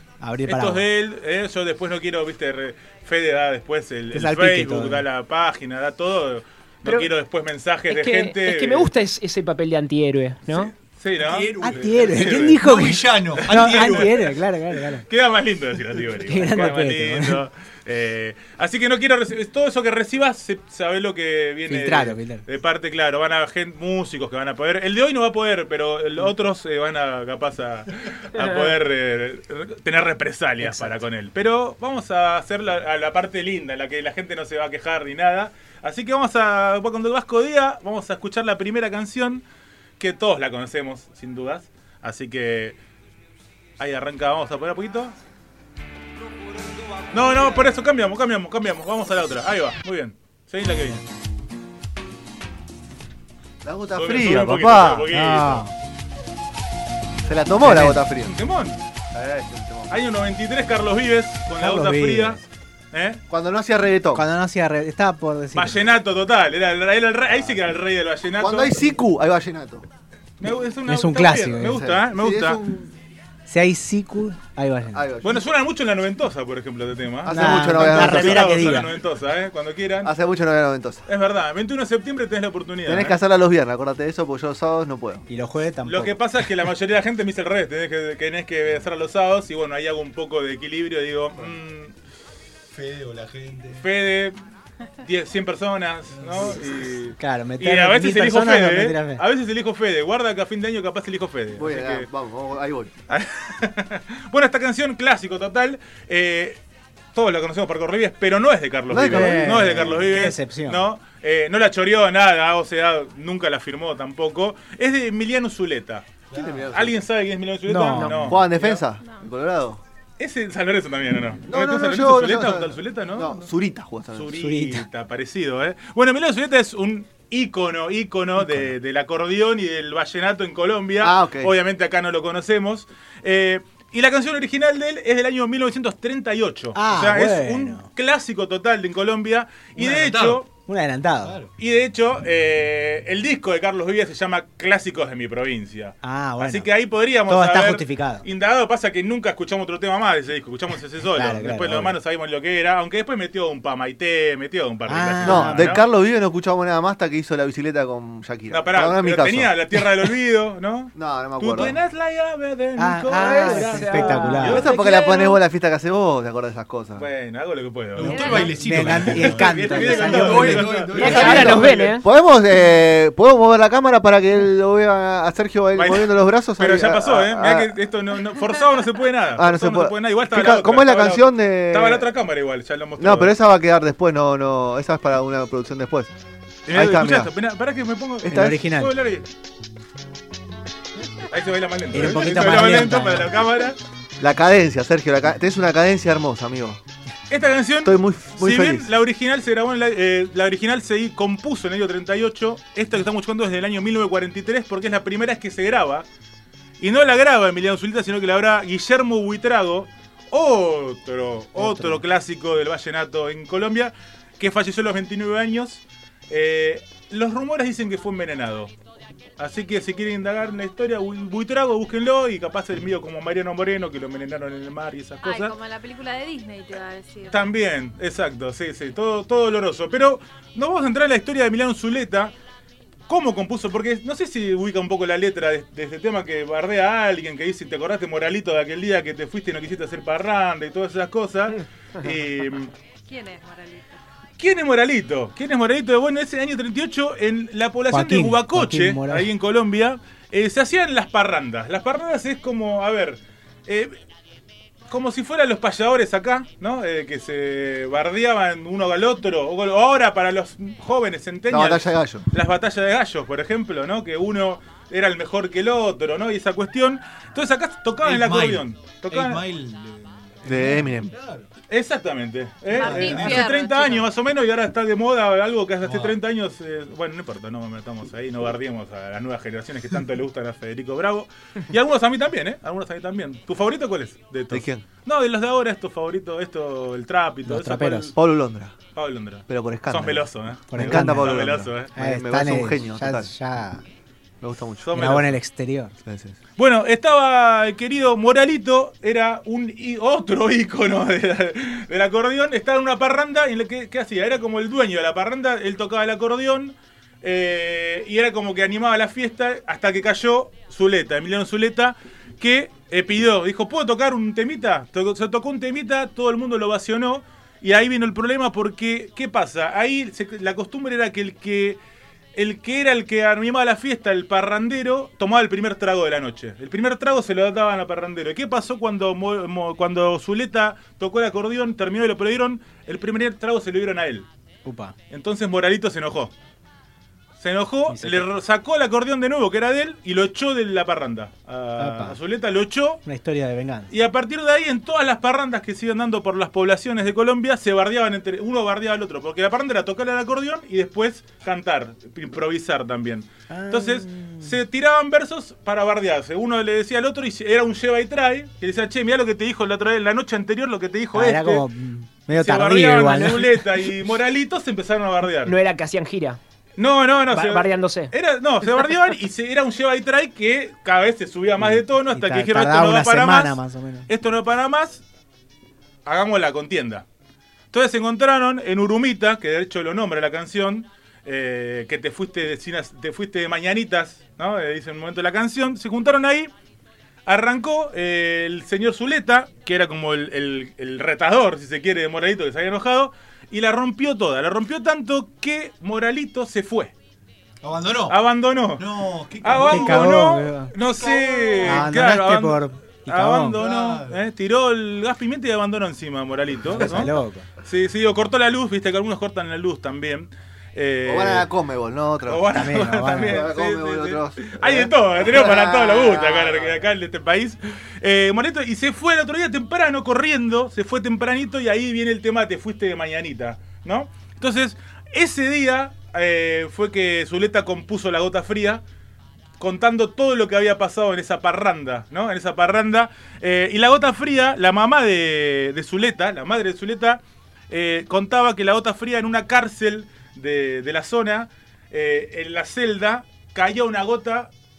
Abrir esto para. es de él, eh, yo después no quiero, viste, re- Fede da después el, Te el salpique Facebook, todo. da la página, da todo, no Pero- quiero después mensajes Es de que, gente. es que me eh, gusta es- ese papel de antihéroe, ¿no? Sí, ¿no? Antihéroe. ¿Quién dijo que.? villano, No, antihéroe. antihéroe, claro, claro, claro. Queda más lindo decir antihéroe. Qué igual, grande Queda más Pedro. lindo. Eh, así que no quiero recibir. Todo eso que recibas, se- sabés lo que viene. Filtralo, de, filtralo. de parte, claro. Van a gente, músicos que van a poder. El de hoy no va a poder, pero el- otros eh, van a capaz a, a poder eh, re- tener represalias para con él. Pero vamos a hacer la, a la parte linda, la que la gente no se va a quejar ni nada. Así que vamos a. Cuando el Vasco día, vamos a escuchar la primera canción que todos la conocemos, sin dudas. Así que ahí arranca, vamos a poner a poquito. No, no, por eso cambiamos, cambiamos, cambiamos. Vamos a la otra. Ahí va, muy bien. Seguís la que viene. La gota Sube, sube fría, un poquito, papá. Ah. sube un poquito. No. Se la tomó la gota fría. Un temón. este Ay, Año 93, Carlos Vives, con Carlos la gota Vives. fría. ¿Eh? Cuando no hacía reggaetón. Cuando, Cuando no hacía re- Estaba por decir. Vallenato total. Era el, era el rey- ahí sí que era el rey del vallenato. hay Siku, hay vallenato. Me gu- una- Es un está bien, clásico, Me eh, gusta, ¿eh? me Sí, gusta. es un- Si hay Siku, hay vallenato. hay vallenato. Bueno, suena mucho en la noventosa, por ejemplo, este tema. hace nah, mucho no la había Están remera noventosa. que acostumbrados a la diga. noventosa, ¿eh? Cuando quieran. Hace mucho no había noventosa. Es verdad, 21 de septiembre tenés la oportunidad. Tenés ¿eh? que hacerla los viernes, acordate de eso, porque yo los sábados no puedo. Y los jueves tampoco. Lo que pasa es que la mayoría de la gente me dice el revés, tenés que, tenés que hacer los sábados y bueno, ahí hago un poco de equilibrio, digo, mm, Fede o la gente. Fede, 10, 100 personas, ¿no? Y, Claro, y meter a veces mil elijo personas no Fede, meter ¿eh? fe. a veces elijo Fede, guarda que a fin de año capaz elijo Fede. Voy, así ah, que- vamos, vamos, ahí voy. Bueno, esta canción clásico total, eh, todos la conocemos por Corrientes, pero no es de Carlos No es de Vives. Carlos Vives. No es de Carlos Qué Vives. decepción. No, Eh, no la choreó nada, o sea, nunca la firmó tampoco. Es de Emiliano Zuleta. ¿Quién te miró? ¿Alguien sabe quién es Emiliano Zuleta? No. ¿Juega en defensa? ¿En Colorado? Es en San Lorenzo también, ¿o no? No, no, ¿Entonces no, San yo. Lorenzo Zuleta yo- o tal Zuleta, no? No, Zurita juega en San Lorenzo. Ah, Zurita, parecido, ¿eh? Bueno, Emiliano Zuleta es un ícono, ícono de- del acordeón y del vallenato en Colombia. Ah, ok. Obviamente acá no lo conocemos. Eh, y la canción original de él es del año 1938. Ah, o sea, es un bueno. clásico total en Colombia. Y Un de adelantado. hecho, Un adelantado. Claro. y de hecho, eh, el disco de Carlos Vives se llama Clásicos de mi provincia. Ah, bueno. Así que ahí podríamos. Todo está haber justificado. Indagado pasa que nunca escuchamos otro tema más de ese disco, escuchamos ese solo. Claro, claro, después los obvio. demás no sabíamos lo que era, aunque después metió un Pamaité, metió un par de Ah. clásicos No, más, de Carlos Vive no escuchamos nada más hasta que hizo la bicicleta con Shakira. No, pará, Pero no es mi pero caso. tenía La Tierra del Olvido, ¿no? No, no me Tú acuerdo. tenés la llave de mi Ah, ah, corazón. es espectacular. Yo Eso te es porque la quiero. pones vos en la fiesta que hace vos, te acordás de esas cosas. Bueno, hago lo que puedo. Me gustó el Bien. bailecito. Del can- y el Bien, canto. bien, que bien, salió. bien, bien. Mirá que ahora nos ven, ¿eh? ¿Podemos, eh, ¿Podemos mover la cámara para que él lo vea a Sergio ahí Baila. moviendo los brazos? Pero Ahí, ya a- pasó, ¿eh? Mirá a- que esto no, no- forzado no se puede nada. Ah, Forzado no se puede. nada. Igual estaba Fija- la otra, ¿Cómo es la estaba canción de.? Estaba la otra cámara igual, ya lo mostré. No, pero esa va a quedar después, no, no. Esa es para una producción después. Eh, Ahí está, mirá. Pará que me pongo. Esta El es- original. ¿Puedo hablar ahí? Ahí se baila más lento. Era un ¿eh? poquito se baila más lenta, para ¿no? la cámara. La cadencia, Sergio. La ca- Tenés una cadencia hermosa, amigo. Esta canción, Estoy muy, muy si feliz. bien la original se grabó en la, eh, la original se compuso en el año 38, esta que estamos escuchando es del año 1943 porque es la primera vez que se graba. Y no la graba Emiliano Zulita, sino que la graba Guillermo Buitrago, otro, otro, clásico del vallenato en Colombia, que falleció a los 29 años. Eh, los rumores dicen que fue envenenado. Así que si quieren indagar en la historia, Bu- Buitrago, búsquenlo y capaz el mío como Mariano Moreno, que lo envenenaron en el mar y esas Ay, cosas. como la película de Disney te va a decir. También, exacto, sí, sí, todo, todo doloroso. Pero nos vamos a entrar en la historia de Milán Zuleta. ¿Cómo compuso? Porque no sé si ubica un poco la letra de, de este tema que bardea a alguien, que dice, ¿te acordaste, Moralito, de aquel día que te fuiste y no quisiste hacer parranda y todas esas cosas? Y, ¿Quién es Moralito? ¿Quién es Moralito? ¿Quién es Moralito? Bueno, ese año 38, en la población Joaquín, de Huacoche, Joaquín Moral. ahí en Colombia, eh, se hacían las parrandas. Las parrandas es como, a ver, eh, como si fueran los payadores acá, ¿no? Eh, que se bardeaban uno al otro. O ahora para los jóvenes La centenials, batalla de gallo. las batallas de gallos, por ejemplo, ¿no? Que uno era el mejor que el otro, ¿no? Y esa cuestión. Entonces acá tocaban el Eight Mile. acordeón. Tocaban... Eight Mile, eh, De Eminem. Claro. Exactamente. ¿eh? Martín Eh, hace Fierro, 30 chicos. años más o menos y ahora está de moda algo que hace Moda. 30 años... eh, bueno, no importa, no metamos ahí, no bardiemos a las nuevas generaciones que tanto le gustan a Federico Bravo. Y algunos a mí también, ¿eh? Algunos a mí también. ¿Tu favorito cuál es? ¿De, estos? ¿De quién? No, de los de ahora, estos favoritos, esto, el trap y todo Los eso. traperos. ¿cuál? Pablo Londra. Pablo Londra. Pero por escándalo. Sos meloso, ¿eh? Por Me escándalo. encanta Sos Pablo meloso, ¿eh? Londra. Eh, Me- Me están parece un en- genio. Ya, total. ya Me gusta mucho. Sos grabó en meloso. el exterior. Gracias. Bueno, estaba el querido Moralito, era un í- otro ícono de la- del acordeón, estaba en una parranda y lo que, ¿qué hacía? Era como el dueño de la parranda, él tocaba el acordeón eh, y era como que animaba la fiesta hasta que cayó Zuleta, Emiliano Zuleta, que eh, pidió, dijo, ¿puedo tocar un temita? Tocó- se tocó un temita, todo el mundo lo vacionó y ahí vino el problema porque, ¿qué pasa? Ahí se- la costumbre era que el que el que era el que animaba la fiesta, el parrandero, tomaba el primer trago de la noche. El primer trago se lo daban al parrandero. ¿Y qué pasó cuando, Mo- Mo- cuando Zuleta tocó el acordeón, terminó y lo prohibieron? El primer trago se lo dieron a él. Upa. Entonces Moralito se enojó. Se enojó, Y se le ro- sacó el acordeón de nuevo, que era de él, y lo echó de la parranda. A, Apa. a Zuleta lo echó. Una historia de venganza. Y a partir de ahí, en todas las parrandas que se iban dando por las poblaciones de Colombia, se bardeaban entre. Uno bardeaba al otro. Porque la parranda era tocar el acordeón y después cantar, improvisar también. Ah. Entonces, se tiraban versos para bardearse. Uno le decía al otro y era un lleva y trae. Que decía, che, mira lo que te dijo la otra vez, la noche anterior, lo que te dijo Ah, este. era como mm, medio se tardío bardeaban igual. a ¿no? Zuleta y Moralitos se empezaron a bardear. No era que hacían gira, No, no, no. ba- se- bardeándose. era, no, se bardeaban y se, era un lleva y trae que cada vez se subía más de tono hasta Y que tar- dijeron esto tardaba no va una para semana más. o menos. Esto no va para más. Hagamos la contienda. Entonces se encontraron en Urumita, que de hecho lo nombra la canción, eh, que te fuiste de cinas- te fuiste de mañanitas, ¿no? Eh, dice en un momento la canción. Se juntaron ahí. Arrancó eh, el señor Zuleta, que era como el, el- el retador, si se quiere, de Moralito, que se había enojado, y la rompió toda. La rompió tanto que Moralito se fue. Abandonó. Ah. Abandonó. No, Ah, qué cagón. Qué cagón, Abandonó. boludo. No sé. Abandonaste Claro, aban- por. y cagón. abandonó. Claro. eh, tiró el gas pimienta y abandonó encima, Moralito. Cosa ¿no? loca. Sí, sí, o cortó la luz, viste que algunos cortan la luz también. Eh, O van a la Comebol, no otra. o van a- También, o van a- también, o van a sí, Comebol, sí, sí. otros. Hay de todo, ¿eh? tenemos para todos los gustos Ah. acá, en- acá en este país. Eh, Moralito, y se fue el otro día temprano, corriendo, se fue tempranito y ahí viene el tema, te fuiste de mañanita, ¿no? Entonces, ese día eh, fue que Zuleta compuso La Gota Fría, contando todo lo que había pasado en esa parranda, ¿no? En esa parranda. Eh, y la gota fría, la mamá de, de Zuleta, la madre de Zuleta, eh, contaba que la gota fría en una cárcel de, de la zona, eh, en la celda, caía una gota